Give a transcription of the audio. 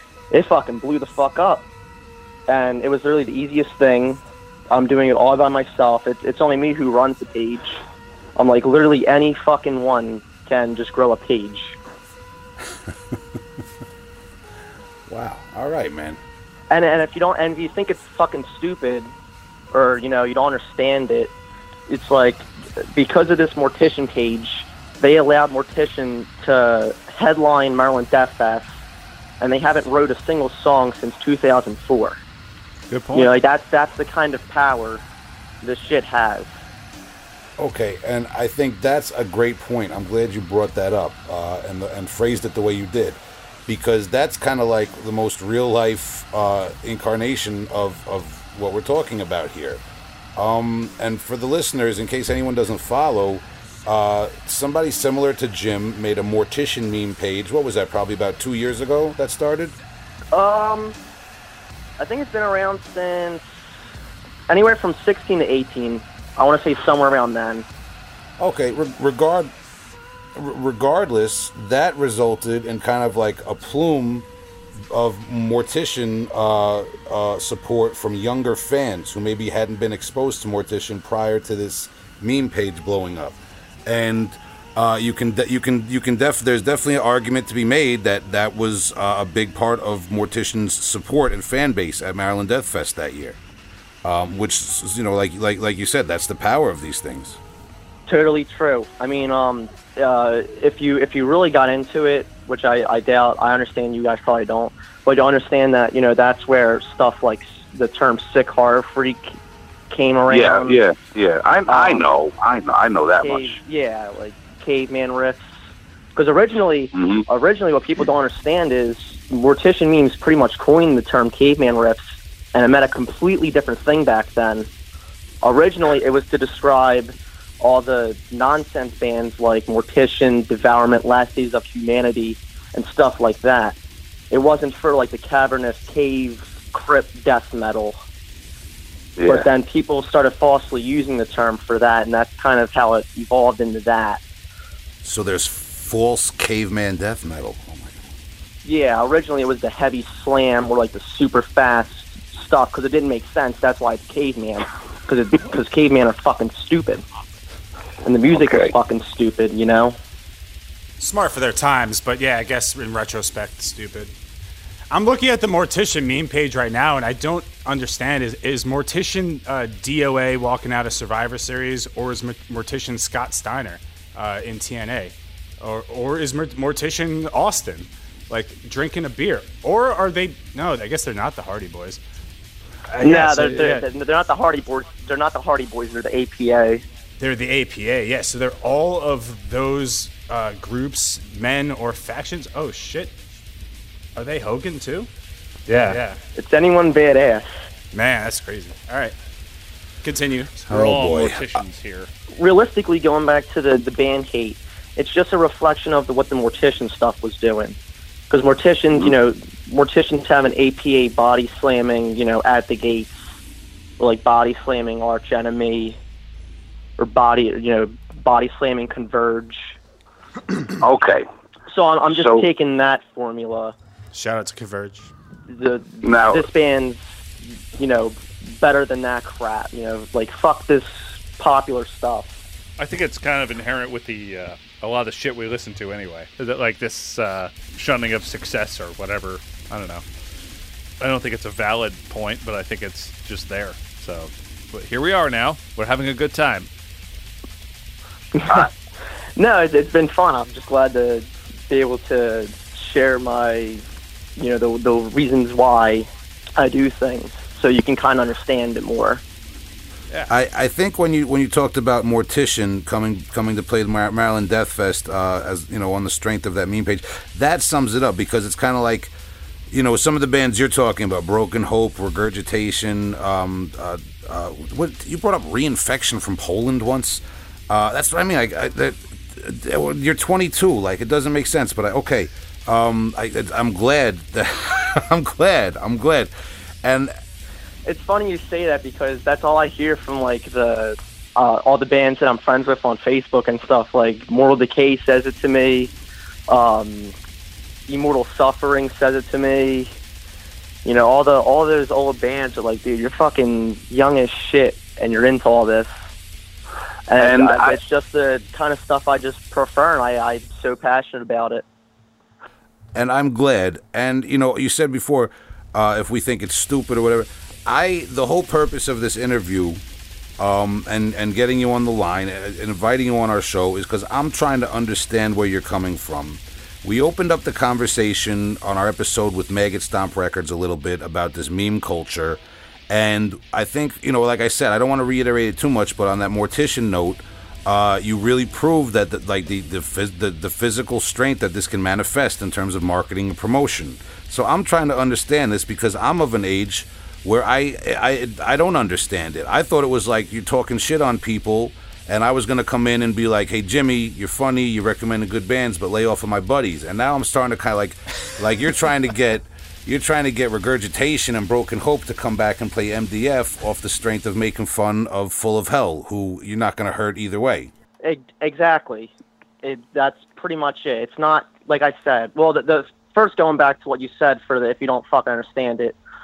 It fucking blew the fuck up and it was really the easiest thing. I'm doing it all by myself. It's it's only me who runs the page. I'm like literally any fucking one can just grow a page. Wow. All right, man. And and if you don't and if you think it's fucking stupid or you know you don't understand it, it's like because of this mortician page, they allowed mortician to headline Maryland Death Fest, and they haven't wrote a single song since 2004. Good point. You know, like that's that's the kind of power this shit has. Okay, and I think that's a great point. I'm glad you brought that up uh, and and phrased it the way you did, because that's kind of like the most real life uh, incarnation of of what we're talking about here. Um, and for the listeners, in case anyone doesn't follow, uh, somebody similar to Jim made a mortician meme page. What was that? Probably about two years ago that started. Um, I think it's been around since anywhere from 16 to 18. I want to say somewhere around then. Okay, re- regard regardless, that resulted in kind of like a plume of Mortician uh, uh, support from younger fans who maybe hadn't been exposed to Mortician prior to this meme page blowing up, and uh, you can de- you can you can def there's definitely an argument to be made that that was uh, a big part of Mortician's support and fan base at Maryland Death Fest that year, um, which you know like like like you said that's the power of these things. Totally true. I mean, um, uh, if you if you really got into it, which I, I doubt, I understand you guys probably don't, but you understand that you know that's where stuff like the term "sick horror freak" came around. Yeah, yeah, yeah. I I Um, know, I know, I know that Cave, much. yeah, like caveman riffs. Because originally, Mhm. originally, what people don't understand is mortician memes pretty much coined the term caveman riffs, and it meant a completely different thing back then. Originally, it was to describe all the nonsense bands like Mortician, Devourment, Last Days of Humanity, and stuff like that. It wasn't for like the cavernous cave crypt death metal. Yeah. But then people started falsely using the term for that, and that's kind of how it evolved into that. So there's false caveman death metal. Oh my god. Yeah, originally it was the heavy slam or like the super fast stuff because it didn't make sense. That's why it's caveman because because caveman are fucking stupid, and the music Okay. is fucking stupid. You know. Smart for their times, but yeah, I guess in retrospect, stupid. I'm looking at the Mortician meme page right now, and I don't understand. Is is Mortician uh, DOA walking out of Survivor Series, or is Mortician Scott Steiner uh, in TNA, or or is Mortician Austin, like drinking a beer, or are they? No, I guess they're not the Hardy Boys. Uh, Yeah, yeah, they're, they're, yeah. they're not the Hardy Boys. They're not the Hardy Boys. They're the APA. They're the APA, yeah. So they're all of those uh, groups, men or factions. Oh shit, are they Hogan too? Yeah. Yeah, It's anyone badass. man, that's crazy. All right, continue. Oh, We're Oh, all boy. morticians uh, here. Realistically, going back to the the band hate, it's just a reflection of the, what the Mortician stuff was doing. Because Morticians, you know, Morticians have an APA body slamming, you know, at the gates, or like body slamming Arch Enemy, or body, you know, body slamming Converge. Okay. So I'm, I'm just So- taking that formula. Shout out to Converge. The Now- this band's, you know, better than that crap. You know, like fuck this popular stuff. I think it's kind of inherent with the uh, a lot of the shit we listen to anyway. Is it like this uh, shunning of success or whatever? I don't know. I don't think it's a valid point, but I think it's just there. So, but here we are now. We're having a good time. No, it, it's been fun. I'm just glad to be able to share my, you know, the the reasons why I do things, so you can kind of understand it more. I, I think when you when you talked about Mortician coming coming to play the Mar- Maryland Death Fest uh, as you know on the strength of that meme page, that sums it up because it's kind of like you know some of the bands you're talking about, Broken Hope, Regurgitation. Um, uh, uh, what you brought up reinfection from Poland once. Uh, that's what I mean. I, I, that, uh, you're 22. Like it doesn't make sense, but I, okay. Um, I, I'm glad that I'm glad I'm glad, and It's funny you say that because that's all I hear from like the uh, all the bands that I'm friends with on Facebook and stuff. Like Moral Decay says it to me. Um, Immortal Suffering says it to me. You know, all the all those old bands are like, dude, you're fucking young as shit, and you're into all this. And, And I, I- it's just the kind of stuff I just prefer, and I, I'm so passionate about it. And I'm glad. And you know, you said before, uh, if we think it's stupid or whatever, I the whole purpose of this interview, um, and and getting you on the line uh, and inviting you on our show is because I'm trying to understand where you're coming from. We opened up the conversation on our episode with Maggot Stomp Records a little bit about this meme culture. And I think, you know, like I said, I don't want to reiterate it too much, but on that mortician note, uh, you really proved that, the, like the the, phys- the the physical strength that this can manifest in terms of marketing and promotion. So I'm trying to understand this because I'm of an age where I I I don't understand it. I thought it was like you're talking shit on people, and I was gonna come in and be like, "Hey Jimmy, you're funny, you're recommending good bands, but lay off of my buddies." And now I'm starting to kind of like, like you're trying to get. You're trying to get regurgitation and broken hope to come back and play MDF off the strength of making fun of Full of Hell, who you're not going to hurt either way. Exactly. It, that's pretty much it. It's not like I said. Well, the, the first going back to what you said for the if you don't fucking understand it,